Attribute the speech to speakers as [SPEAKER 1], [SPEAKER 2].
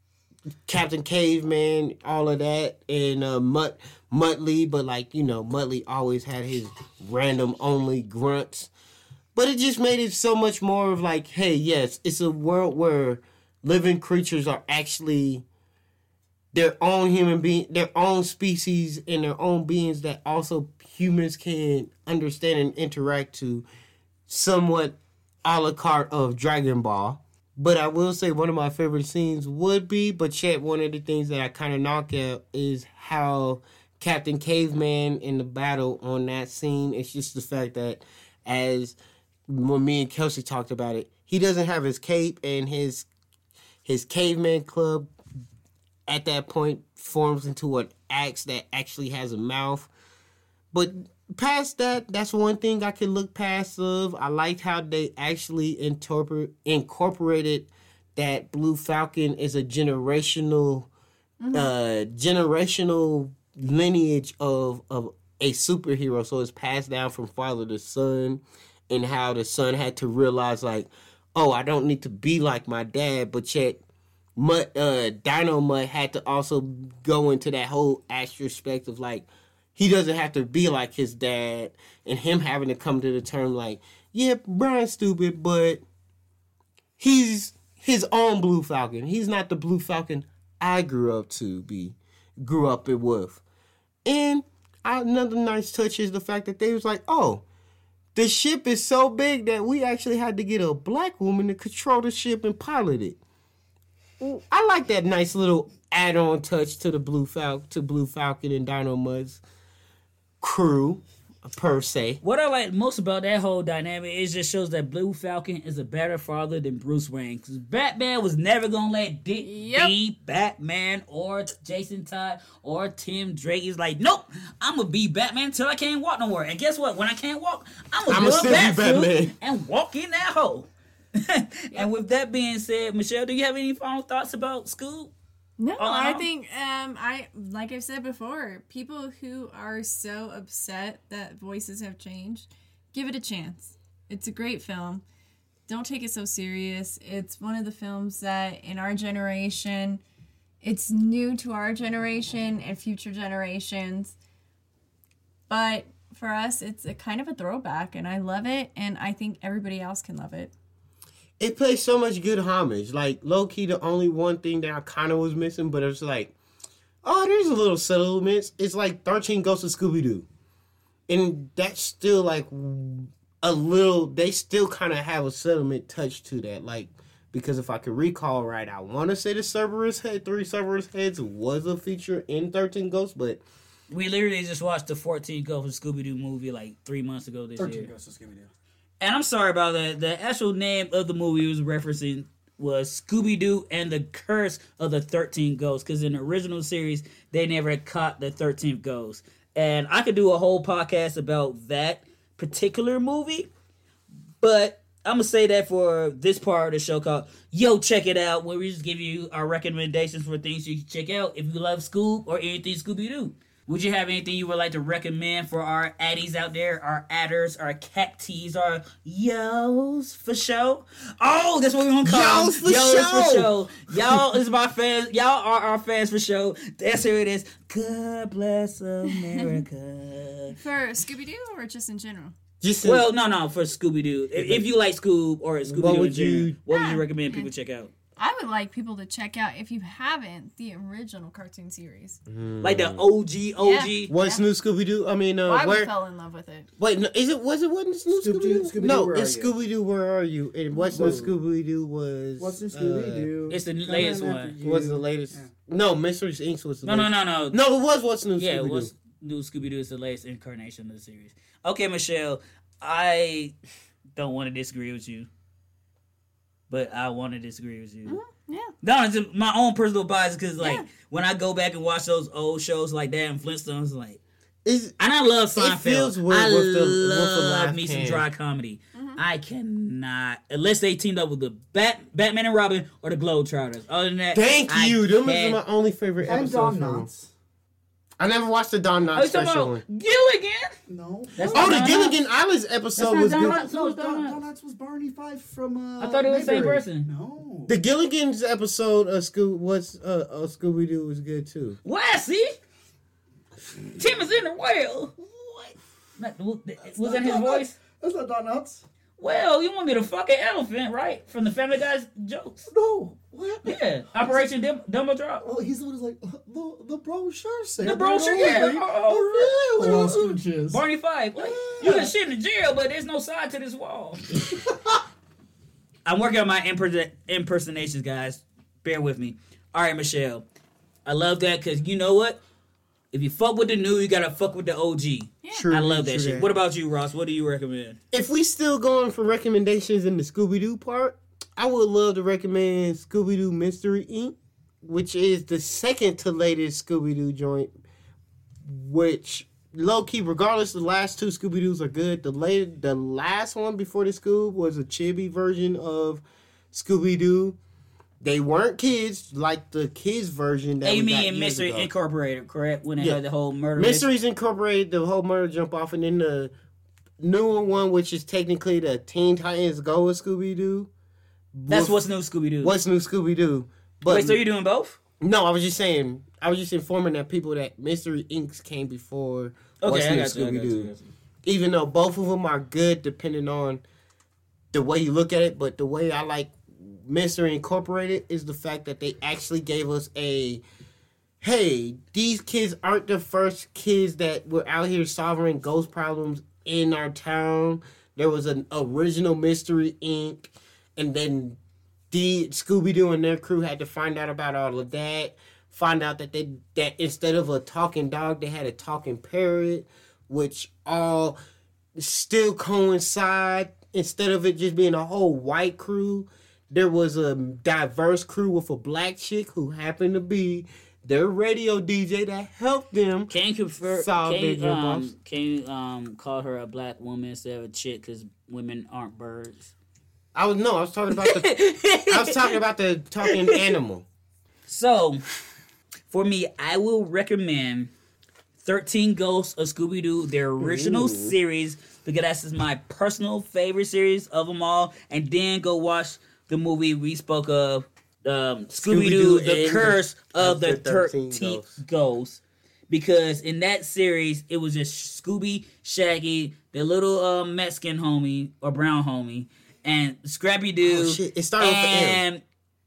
[SPEAKER 1] Captain Caveman, all of that, and uh, Mutt Muttley. But like you know, Muttley always had his random only grunts. But it just made it so much more of like, hey, yes, it's a world where living creatures are actually their own human being, their own species, and their own beings that also humans can understand and interact to, somewhat a la carte of Dragon Ball. But I will say one of my favorite scenes would be, but yet one of the things that I kind of knock out is how Captain Caveman in the battle on that scene. It's just the fact that as when me and Kelsey talked about it, he doesn't have his cape and his his caveman club at that point forms into an axe that actually has a mouth. But past that, that's one thing I can look past of. I liked how they actually interpret incorporated that Blue Falcon is a generational uh generational lineage of of a superhero. So it's passed down from father to son and how the son had to realize like, oh, I don't need to be like my dad, but yet Mutt uh Dynomutt had to also go into that whole aspect of like he doesn't have to be like his dad and him having to come to the term like, yeah, Brian's stupid, but he's his own Blue Falcon. He's not the Blue Falcon I grew up to be grew up with. And another nice touch is the fact that they was like, oh, the ship is so big that we actually had to get a black woman to control the ship and pilot it. I like that nice little add-on touch to the Blue Fal to Blue Falcon and Dynomutt's crew, per se.
[SPEAKER 2] What I like most about that whole dynamic is just shows that Blue Falcon is a better father than Bruce Wayne. Because Batman was never gonna let Dick
[SPEAKER 3] Yep.
[SPEAKER 2] be Batman or Jason Todd or Tim Drake. He's like, nope, I'm gonna be Batman until I can't walk no more. And guess what? When I can't walk, I'm gonna
[SPEAKER 1] I'ma
[SPEAKER 2] build a
[SPEAKER 1] be Batman.
[SPEAKER 2] and walk in that hole. and with that being said, Michelle, do you have any final thoughts about Scoob?
[SPEAKER 3] No,
[SPEAKER 2] All in
[SPEAKER 3] I think um I like I've said before, people who are so upset that voices have changed, give it a chance. It's a great film. Don't take it so serious. It's one of the films that in our generation, it's new to our generation and future generations. But for us, it's a kind of a throwback and I love it and I think everybody else can love it.
[SPEAKER 1] It plays so much good homage. Like low key, the only one thing that I kind of was missing, but it's like, oh, there's a little settlements. It's like Thirteen Ghosts of Scooby Doo, and that's still like a little. They still kind of have a settlement touch to that, like. Because if I can recall right, I want to say the Cerberus head, three Cerberus heads was a feature in Thirteen Ghosts, but
[SPEAKER 2] We literally just watched the 14 Ghosts of Scooby Doo movie like three months ago this year.
[SPEAKER 4] 13 Ghosts of Scooby-Doo.
[SPEAKER 2] And I'm sorry about that. The actual name of the movie was referencing was Scooby Doo and the Curse of the 13 Ghosts. Because in the original series, they never caught the 13th ghost. And I could do a whole podcast about that particular movie. But I'm going to say that for this part of the show called Yo, Check It Out, where we just give you our recommendations for things you can check out if you love Scoob or anything Scooby Doo. Would you have anything you would like to recommend for our addies out there, our adders, our cacties, our yos for show? Oh, that's what we're gonna call
[SPEAKER 1] Yos
[SPEAKER 2] them.
[SPEAKER 1] for
[SPEAKER 2] Yos
[SPEAKER 1] show.
[SPEAKER 2] for show. Y'all is my fans. Y'all are our fans for show. That's who it is. God bless America.
[SPEAKER 3] For Scooby Doo or just in general?
[SPEAKER 1] just
[SPEAKER 2] well, no, no, for Scooby Doo. If, if you like Scoob or Scooby Doo,
[SPEAKER 1] What
[SPEAKER 2] in
[SPEAKER 1] would
[SPEAKER 2] general,
[SPEAKER 1] you-
[SPEAKER 2] what would you ah, recommend people check out?
[SPEAKER 3] I would like people to check out, if you haven't, the original cartoon series.
[SPEAKER 2] Like the OG, OG.
[SPEAKER 1] what's new Scooby Doo? I mean, uh,
[SPEAKER 3] I
[SPEAKER 1] where?
[SPEAKER 3] fell in love with it.
[SPEAKER 1] Wait, no, is it was it wasn't Scooby
[SPEAKER 4] Scooby-Doo-
[SPEAKER 1] Doo?
[SPEAKER 4] Scooby-Doo,
[SPEAKER 1] No,
[SPEAKER 4] Where
[SPEAKER 1] it's
[SPEAKER 4] Are You?
[SPEAKER 1] Scooby Doo. Where are you? And what's new Scooby Doo was
[SPEAKER 4] What's the
[SPEAKER 1] uh,
[SPEAKER 4] Scooby Doo?
[SPEAKER 2] it's the latest one.
[SPEAKER 1] It was the latest? No, Mystery Inc. was the
[SPEAKER 2] No, no, no, no.
[SPEAKER 1] No, it was what's new
[SPEAKER 2] Yeah,
[SPEAKER 1] Scooby Doo.
[SPEAKER 2] what's new Scooby Doo is the latest incarnation of the series. Okay, Michelle, I don't want to disagree with you, but I want to disagree with you.
[SPEAKER 3] Mm-hmm, yeah.
[SPEAKER 2] No, it's just my own personal bias because, like,
[SPEAKER 3] Yeah.
[SPEAKER 2] when I go back and watch those old shows like that and Flintstones, like,
[SPEAKER 1] It's,
[SPEAKER 2] And I love Seinfeld.
[SPEAKER 1] feels weird
[SPEAKER 2] I
[SPEAKER 1] with the- with the
[SPEAKER 2] love
[SPEAKER 1] laugh
[SPEAKER 2] me some dry comedy. Mm-hmm. I cannot unless they teamed up with the Bat, Batman and Robin or the Globetrotters. Other than that,
[SPEAKER 1] thank
[SPEAKER 2] I
[SPEAKER 1] you. Them is my only favorite
[SPEAKER 4] And
[SPEAKER 1] episodes.
[SPEAKER 4] Don
[SPEAKER 1] from them.
[SPEAKER 4] Knotts.
[SPEAKER 1] I never watched the Don
[SPEAKER 2] Oh,
[SPEAKER 1] Knotts
[SPEAKER 2] you
[SPEAKER 1] special
[SPEAKER 2] about
[SPEAKER 1] one.
[SPEAKER 2] Gilligan?
[SPEAKER 4] No.
[SPEAKER 2] That's
[SPEAKER 1] Oh, the
[SPEAKER 2] Don
[SPEAKER 1] Gilligan Islands episode
[SPEAKER 2] not
[SPEAKER 1] was
[SPEAKER 2] Don
[SPEAKER 1] good.
[SPEAKER 2] Knotts.
[SPEAKER 4] No,
[SPEAKER 2] Who's
[SPEAKER 4] Don,
[SPEAKER 2] Don
[SPEAKER 4] Don
[SPEAKER 2] Knotts?
[SPEAKER 4] Knotts was Barney Fife from. Uh,
[SPEAKER 2] I thought it was the same person.
[SPEAKER 4] No.
[SPEAKER 1] The Gilligan's episode of Scoo was uh, of Scooby Doo was good too.
[SPEAKER 2] Lassie? Tim is in the well. What? Not- Was that his voice?
[SPEAKER 4] Knotts. That's not Don Knotts.
[SPEAKER 2] Well, you want me to fuck an elephant, right? From the Family Guy's jokes.
[SPEAKER 4] No. What?
[SPEAKER 2] Yeah, Operation Dum- Dumbo Drop.
[SPEAKER 4] Oh, he's the one who's like, uh, the, the brochure said.
[SPEAKER 2] The
[SPEAKER 4] that
[SPEAKER 2] brochure,
[SPEAKER 4] only
[SPEAKER 2] yeah.
[SPEAKER 4] a
[SPEAKER 2] Oh,
[SPEAKER 4] real ostriches.
[SPEAKER 2] Barney Fife. Like, you can shit in the jail, but there's no side to this wall. I'm working on my imper- impersonations, guys. Bear with me. All right, Michelle. I love that because you know what? If you fuck with the new, you gotta fuck with the OG.
[SPEAKER 1] True,
[SPEAKER 2] I love that
[SPEAKER 1] true
[SPEAKER 2] shit. What about you, Ross? What do you recommend?
[SPEAKER 1] If we still going for recommendations in the Scooby Doo part, I would love to recommend Scooby Doo Mystery Inc., which is the second to latest Scooby Doo joint. Which low key, regardless, the last two Scooby Doo's are good. The late, the last one before the Scoob was a chibi version of Scooby Doo. They weren't kids like the kids version. That
[SPEAKER 2] Amy and Mystery
[SPEAKER 1] ago.
[SPEAKER 2] Incorporated, correct? When they
[SPEAKER 1] Yeah.
[SPEAKER 2] had the whole murder.
[SPEAKER 1] Mysteries Incorporated, the whole murder jump off, and then the newer one, which is technically the Teen Titans Go with Scooby Doo.
[SPEAKER 2] That's what's new, Scooby Doo.
[SPEAKER 1] what's new Scooby Doo. But
[SPEAKER 2] Wait, so you're doing both?
[SPEAKER 1] no, I was just saying, I was just informing that people that Mystery Inks came before what's
[SPEAKER 2] Okay, I
[SPEAKER 1] new
[SPEAKER 2] got you. I
[SPEAKER 1] Scooby
[SPEAKER 2] got you, I
[SPEAKER 1] Doo. Even though both of them are good, depending on the way you look at it, but the way I like Mystery Incorporated is the fact that they actually gave us a hey, these kids aren't the first kids that were out here solving ghost problems in our town. There was an original Mystery Inc. And then the Scooby Doo and their crew had to find out about all of that. Find out that they that instead of a talking dog, they had a talking parrot, which all still coincide. Instead of it just being a whole white crew, there was a diverse crew with a black chick who happened to be their radio DJ that helped them.
[SPEAKER 2] Can you confer?
[SPEAKER 1] Solve
[SPEAKER 2] Can
[SPEAKER 1] their
[SPEAKER 2] you, um, can you um call her a black woman instead of a chick? Because women aren't birds.
[SPEAKER 1] I was no, I was talking about the I was talking about the talking animal.
[SPEAKER 2] So, for me, I will recommend 13 Ghosts of Scooby Doo, their original series, because that's my personal favorite series of them all. And then go watch the movie we spoke of, um, Scooby Doo, The Curse of the
[SPEAKER 1] the 13
[SPEAKER 2] 13th
[SPEAKER 1] Ghosts.
[SPEAKER 2] Ghost. Because in that series, it was just Scooby, Shaggy, the little uh, Mexican homie or brown homie, and Scrappy Doo.
[SPEAKER 1] Oh, shit. It started with an M.
[SPEAKER 2] and